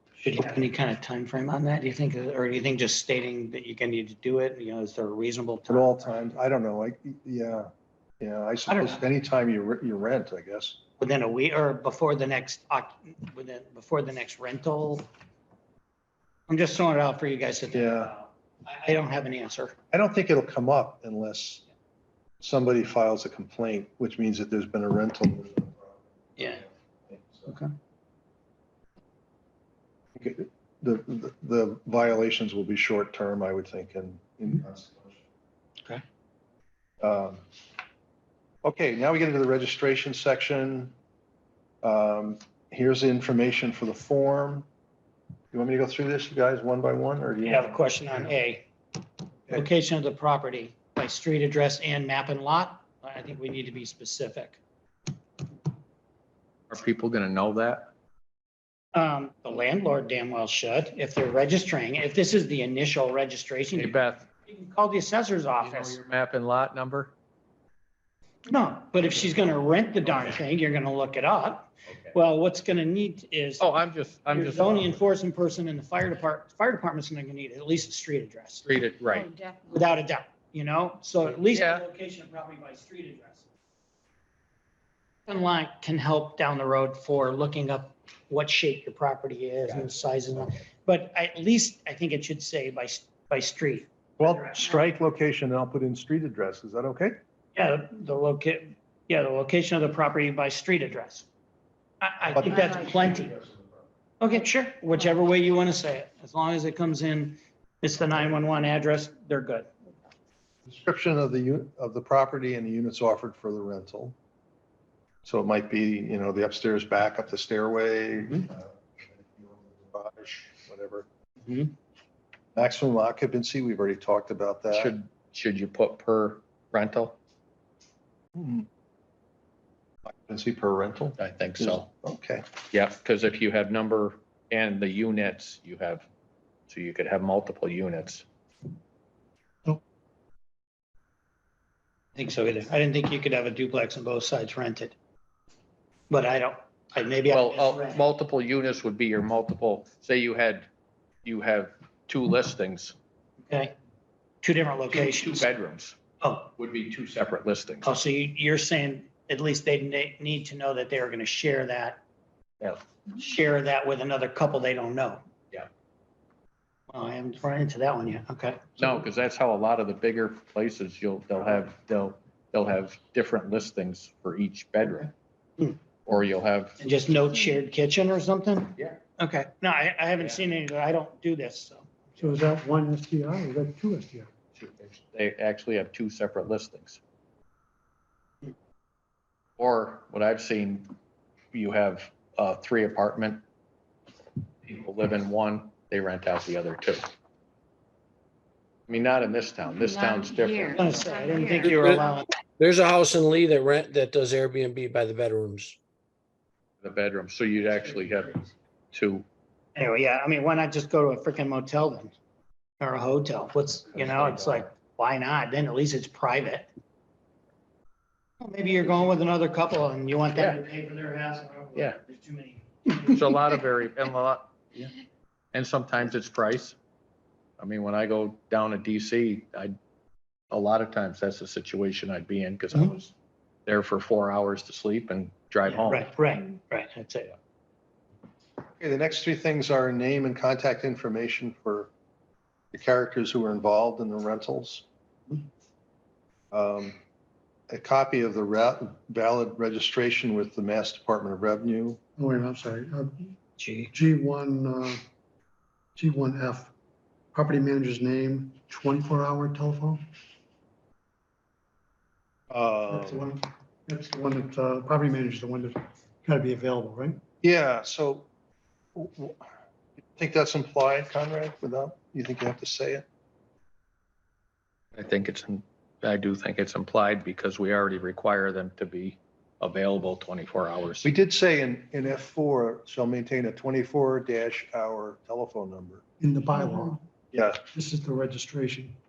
Should you have any kind of time frame on that, do you think, or do you think just stating that you're gonna need to do it, you know, is there a reasonable? At time? all times, I don't know, like, yeah, yeah, I suppose anytime you, re- you rent, I guess. Within a week or before the next, oc- within, before the next rental? I'm just throwing it out for you guys to think Yeah. about. I, I don't have an answer. I don't think it'll come up unless somebody files a complaint, which means that there's been a rental. Yeah. Okay. Okay, The, the- the violations will be short-term, I would think, and. and- Okay. Um, Okay, now we get into the registration section. Um, Here's the information for the form. You want me to go through this, you guys, one by one, or? do You you have a question on A. Location of the property by street address and map and lot? I think we need to be specific. Are people gonna know that? Um, the landlord damn well should, if they're registering, if this is the initial registration, Hey, you Beth, can call the assessor's you know office. your map and lot number? No, but if she's gonna rent the darn thing, you're gonna look it up. Okay. Well, what's gonna need is Oh, I'm just, I'm your just. zoning enforcement person and the fire department, fire department's gonna need at least a street address, Read it right. Oh, definitely. without a doubt, you know? So at least Yeah. the location probably by street address. And line can help down the road for looking up what shape your property is and the size and all. But at least I think it should say by, by street. Well, strike location, and I'll put in street address, is that okay? Yeah, the locate, yeah, the location of the property by street address. I, I But- think that's plenty. Okay, sure, whichever way you want to say it, as long as it comes in, it's the 911 address, they're good. Description of the, u- of the property and the units offered for the rental. So it might be, you know, the upstairs back up the stairway, Mm-hmm. uh, garage, whatever. Mhm. Maximum occupancy, we've already talked about that. Should, should you put per rental? Hmm. Occupancy per rental? I think so. Okay, Yeah, because if you have number and the units, you have, so you could have multiple units. I think so either. I didn't think you could have a duplex on both sides rented. But I don't, I maybe. I Well, uh, misread. multiple units would be your multiple, say you had, you have two listings, Okay, two different two two locations. bedrooms Oh, would be two separate listings. oh, so you- you're saying at least they ne- need to know that they are going to share that. Yeah. Share that with another couple they don't know. Yeah. Well, I haven't run into that one yet. Okay. No, because that's how a lot of the bigger places, you'll, they'll have, they'll, they'll have different listings for each bedroom. Hmm. Or you'll have, And just no shared kitchen or something? Yeah. Okay, no, I, I haven't Yeah. seen any, I don't do this, so. So is that one STR or is that two STR? they actually have two separate listings. Or what I've seen, you have, uh, three apartment. People live in one, they rent out the other two. I mean, not in this town. This Not town's here. I different. was gonna say, I didn't think Here. you were allowing, There's a house in Lee that rent, that does Airbnb by the bedrooms. The bedroom, so you'd actually have two. anyway, yeah, I mean, why not just go to a freaking motel then? Or a hotel, what's, you know, it's like, why not? Then at least it's private. Well, Maybe you're going with another couple and you want them to pay for their house. Yeah. There's too many. So a lot of very, and a lot, and sometimes it's price. I mean, when I go down to DC, I, a lot of times that's the situation I'd be in because I Mhm. was there for four hours to sleep and drive home. Right, right, right, that's it. Okay, the next three things are name and contact information for the characters who were involved in the rentals. Um, A copy of the ra- valid registration with the Mass Department of Revenue. Oh, wait, I'm sorry. Uh, Gee. G1, uh, G1F, property manager's name, 24-hour telephone. That's the Um, one, that's the one that, uh, property manager's the one that's got to be available, right? Yeah, so w- w- you think that's implied, Conrad, without, you think you have to say it? I think it's, I do think it's implied because we already require them to be available twenty-four hours. We did say in, in F4, shall maintain a 24 dash hour telephone number. In the bylaw. Yeah, This is the registration.